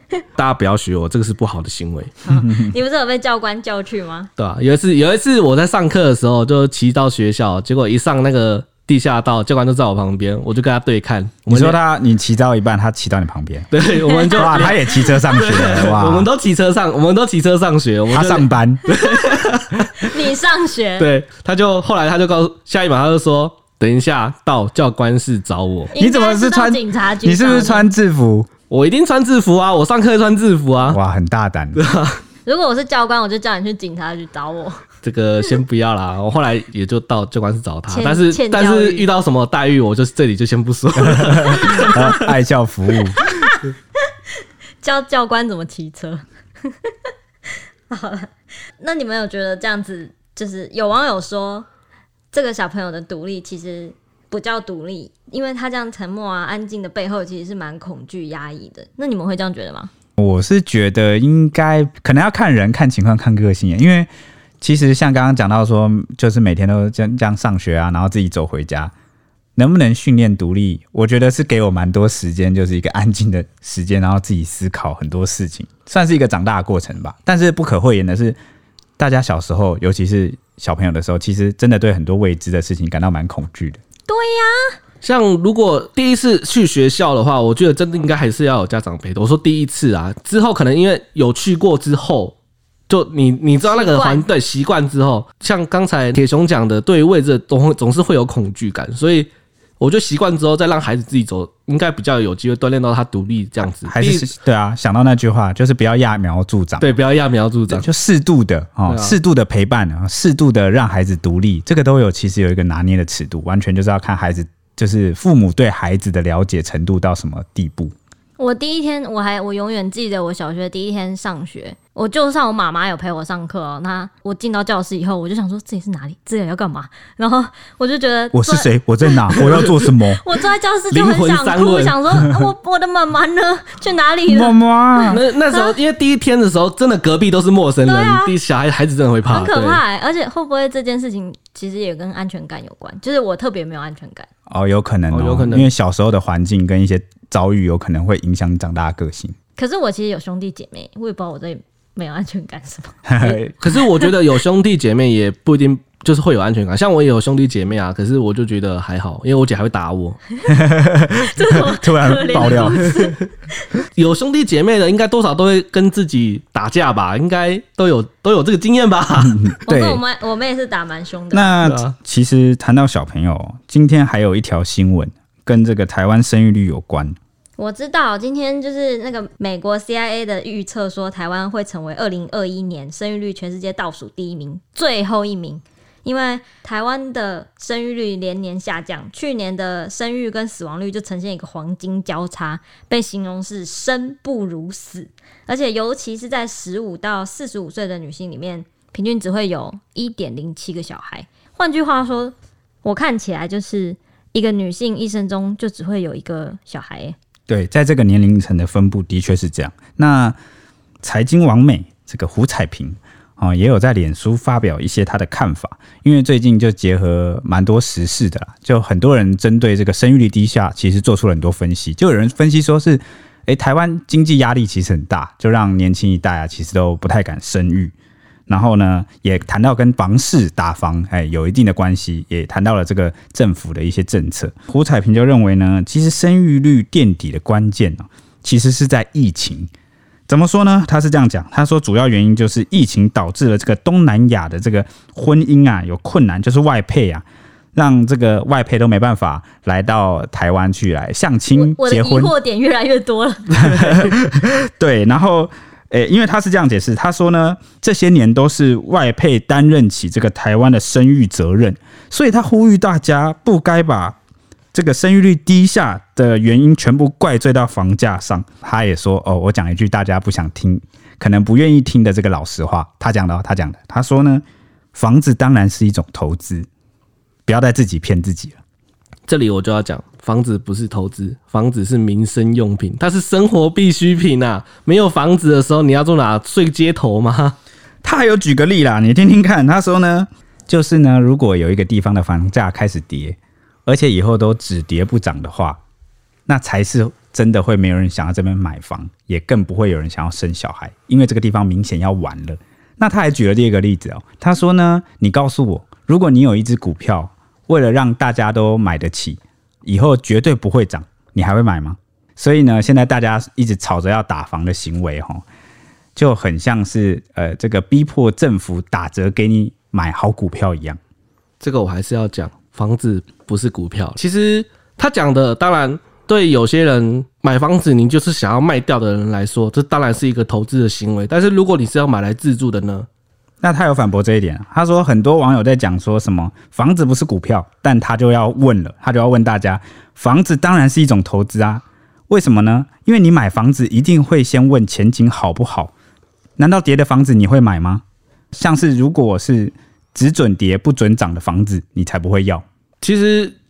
大家不要学我，这个是不好的行为。你不是有被教官叫去吗？对啊，有一次有一次我在上课的时候，就骑到学校，结果一上那个地下道，教官就在我旁边，我就跟他对看。你说他，你骑到一半，他骑到你旁边，对，我们就哇，他也骑车上学，哇，我们都骑车上，我们都骑车上学，我们他上班，你上学，对，他就后来他就告诉下一秒他就说，等一下到教官室找我。你怎么是穿警察局？你是不是穿制服？我一定穿制服啊！我上课穿制服啊！哇，很大胆。如果我是教官，我就叫你去警察局找我。这个先不要啦，我后来也就到教官室找他。但是但是遇到什么待遇，我就这里就先不说了。爱校服务，教教官怎么骑车。好了，那你们有觉得这样子，就是有网友说，这个小朋友的独立其实。不叫独立，因为他这样沉默啊、安静的背后，其实是蛮恐惧、压抑的。那你们会这样觉得吗？我是觉得应该可能要看人、看情况、看个性。因为其实像刚刚讲到说，就是每天都这样这样上学啊，然后自己走回家，能不能训练独立？我觉得是给我蛮多时间，就是一个安静的时间，然后自己思考很多事情，算是一个长大的过程吧。但是不可讳言的是，大家小时候，尤其是小朋友的时候，其实真的对很多未知的事情感到蛮恐惧的。对呀，像如果第一次去学校的话，我觉得真的应该还是要有家长陪同。我说第一次啊，之后可能因为有去过之后，就你你知道那个环对习惯之后，像刚才铁熊讲的，对于未知的总总是会有恐惧感，所以。我就习惯之后再让孩子自己走，应该比较有机会锻炼到他独立这样子。还是对啊，想到那句话，就是不要揠苗助长。对，不要揠苗助长，就适度的啊，适度的陪伴啊，适度的让孩子独立，这个都有其实有一个拿捏的尺度，完全就是要看孩子，就是父母对孩子的了解程度到什么地步。我第一天，我还我永远记得我小学第一天上学，我就算我妈妈有陪我上课哦。那我进到教室以后，我就想说这里是哪里？这里要干嘛？然后我就觉得 我是谁？我在哪？我要做什么？我坐在教室就很想哭，想说我我的妈妈呢？去哪里了？妈妈。那那时候因为第一天的时候，真的隔壁都是陌生人，第一小孩孩子真的会怕，很可怕欸。而且会不会这件事情其实也跟安全感有关？就是我特别没有安全感。哦，有可能哦，有可能，因为小时候的环境跟一些。遭遇有可能会影响你长大的个性。可是我其实有兄弟姐妹，我也不知道我这没有安全感是吗？可是我觉得有兄弟姐妹也不一定就是会有安全感。像我也有兄弟姐妹啊，可是我就觉得还好，因为我姐还会打我。突然爆料，有兄弟姐妹的应该多少都会跟自己打架吧？应该都有都有这个经验吧？对，我妹我妹是打蛮凶的。那其实谈到小朋友，今天还有一条新闻。跟这个台湾生育率有关，我知道今天就是那个美国 CIA 的预测说，台湾会成为二零二一年生育率全世界倒数第一名，最后一名。因为台湾的生育率连年下降，去年的生育跟死亡率就呈现一个黄金交叉，被形容是生不如死，而且尤其是在十五到四十五岁的女性里面，平均只会有一点零七个小孩。换句话说，我看起来就是。一个女性一生中就只会有一个小孩，对，在这个年龄层的分布的确是这样。那财经网美这个胡彩萍啊，也有在脸书发表一些她的看法，因为最近就结合蛮多时事的啦，就很多人针对这个生育率低下，其实做出了很多分析，就有人分析说是，诶，台湾经济压力其实很大，就让年轻一代啊，其实都不太敢生育。然后呢，也谈到跟房市打房哎有一定的关系，也谈到了这个政府的一些政策。胡彩平就认为呢，其实生育率垫底的关键呢，其实是在疫情。怎么说呢？他是这样讲，他说主要原因就是疫情导致了这个东南亚的这个婚姻啊有困难，就是外配啊，让这个外配都没办法来到台湾去来相亲结婚。我的疑惑点越来越多了。对，然后。诶，因为他是这样解释，他说呢，这些年都是外配担任起这个台湾的生育责任，所以他呼吁大家不该把这个生育率低下的原因全部怪罪到房价上。他也说，哦，我讲一句大家不想听，可能不愿意听的这个老实话，他讲的，他讲的，他说呢，房子当然是一种投资，不要再自己骗自己了。这里我就要讲，房子不是投资，房子是民生用品，它是生活必需品啊！没有房子的时候，你要住哪？睡街头吗？他还有举个例啦，你听听看。他说呢，就是呢，如果有一个地方的房价开始跌，而且以后都只跌不涨的话，那才是真的会没有人想要这边买房，也更不会有人想要生小孩，因为这个地方明显要完了。那他还举了第二个例子哦，他说呢，你告诉我，如果你有一只股票。为了让大家都买得起，以后绝对不会涨，你还会买吗？所以呢，现在大家一直吵着要打房的行为，哈，就很像是呃，这个逼迫政府打折给你买好股票一样。这个我还是要讲，房子不是股票。其实他讲的，当然对有些人买房子，你就是想要卖掉的人来说，这当然是一个投资的行为。但是如果你是要买来自住的呢？那他有反驳这一点，他说很多网友在讲说什么房子不是股票，但他就要问了，他就要问大家，房子当然是一种投资啊，为什么呢？因为你买房子一定会先问前景好不好，难道跌的房子你会买吗？像是如果是只准跌不准涨的房子，你才不会要。其实